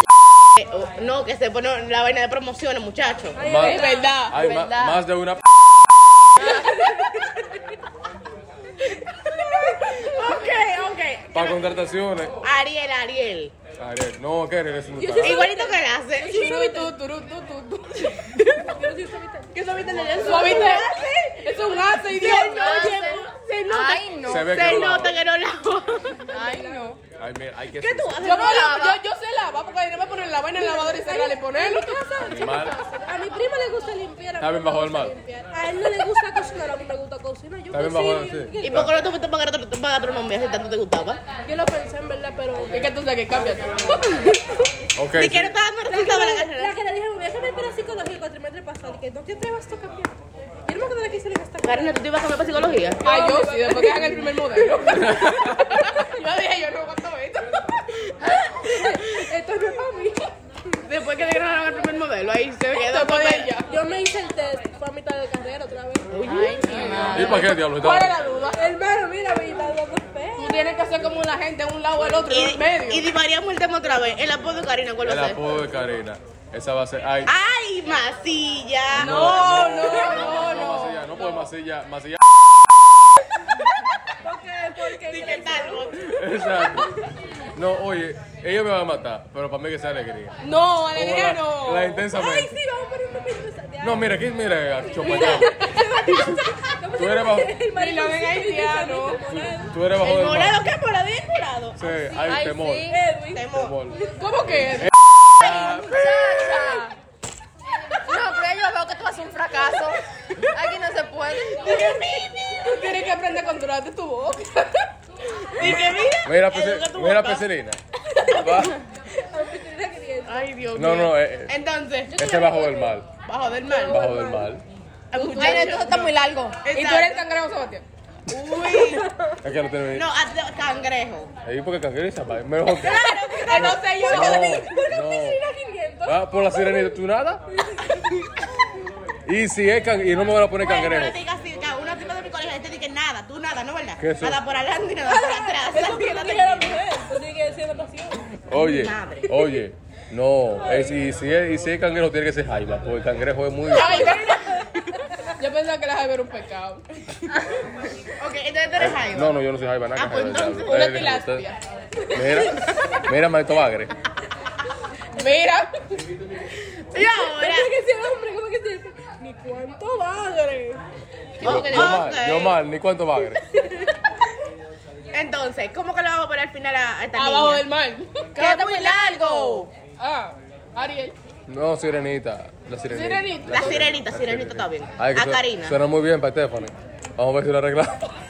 Eh, oh, No, que se pone la vaina de promociones, muchachos. Ay, Ma- ay, Es verdad. Hay ma- verdad. más de una p- Ok, ok. para contrataciones. Ariel, Ariel. Ariel, no, que eres un tarado. Igualito que la hace. Turutú, turutú, turutú. Yo no soy suavita. ¿Qué subiste en el ¿Suaviste? Es un hace, idiota. Se nota. Ay, no. Se ve que Se no la- nota que no la Ay, no. Ay, mira, hay que ¿Qué tú haces? Yo, no la, yo, yo sé lavar porque ahí no me ponen la vaina en el lavador y cerrar y ponerlo. Animal. A mi prima le gusta limpiar. a Está bien mí no me bajo el gusta mar. limpiar. A él no le gusta cocinar, a mí me gusta cocinar. Yo Está bien cocino, bajo el- yo- sí. ¿Y por qué no te fuiste para gastro- para gastronomía si tanto te gustaba? Yo lo pensé en verdad, pero. Es que tú sabes que cambia todo. Ok. Ni sí. que no estaba gustaba la La carrera. que le dije, voy a cambiar para psicología el cuatrimestre pasado. Y que no te atrevas tú a cambiar. Yo no me acuerdo de qué hice en esta Karina, ¿tú te ibas a cambiar para psicología? Ah, yo sí, después que hagan el primer modelo. Yo dije, yo no aguanto esto. Esto no es para mí. Después que le ganaron el primer modelo, ahí se quedó Esto con con ella. ella. Yo me hice el test, fue a mitad de carrera otra vez. ¿Y para qué diablo? ¿Cuál es la duda? Hermano, mira, me está dando Tú feo. tienes que hacer como la gente en un lado o el otro, en el Y, y medio. divariamos el tema otra vez. El apodo de Karina, ¿cuál El va a ser? apodo de Karina. Esa va a ser. Ay. ¡Ay, masilla! Ah, No, no, no, No, no. masilla, no, pues masilla, masilla. Sí, ¿qué tal? Exacto. No, oye, ella me va a matar, pero para mí que sea alegría. No, Como la- alegría no. La intensamente. Ay, sí, vamos a poner una película. de- No, mira, aquí, mira, aquí, Chopayán. ¿Cómo tú se eres llama? bajo- El marido Ni lo ven sí, haitiano. el morado. Tú eres bajo ¿El del mar. morado qué? ¿Morado y el morado? Sí, hay Ay, temor. sí. Edwin. Temor. Temor. ¿Cómo que? Muchacha. No, pero yo veo que tú vas a ser un fracaso. Aquí no se puede. Tú tienes que aprender a controlarte tu boca. Dije, mira. educa Mira, a Pece- tu mira, papá. Pecelina. Va. Anfitriona queriendo. Ay, Dios No, mío. no, eh, eh, Entonces, ese bajo del mal. bajo del mar. Bajo del mal. Ay, no, esto está muy largo. Y tú eres el cangrejo, Sebastián. Uy. Es que no tiene. No, hazte cangrejo. Ahí porque cangrejo se apaga. Mejor que. Ah, No sé yo. No, no. Ah, por la sirenita, ¿tú nada? Y si es can... y no me van a poner Bueno, no te cangrejo. digas así, ca- una tipa de mi colegio te dice nada, tú nada, ¿no verdad? ¿Qué es eso? Nada por adelante y nada por atrás. Eso que no te queda la mujer. Tú tienes que decir la pasión. Oye, Madre. oye. No, eh, si, si es, y si es cangrejo tiene que ser jaiba, porque el cangrejo es muy... Ay, Yo pensaba que la jaiba era un pecado. Ok, entonces tú eres Jairo. No, no, yo no soy jaiba, nada Ah, que pues jaiba, entonces, jaiba. una Eh, tilapia. usted- Mira, mira, maldito bagre. Mira. Y ahora, Tiene que ser hombre, ¿cómo que se dice? Ni cuánto madre. Yo, yo mal, yo mal, ni cuánto bagre. pensé, ¿cómo que lo hago para el final a, a esta Abajo niña? del mar. ¡Que es muy largo! Ah, Ariel. No, sirenita. La sirenita. Sirenita. La sirenita, sirenita está bien. Ay, que a suena- Karina. Suena muy bien para Stephanie. Vamos a ver si lo arreglamos.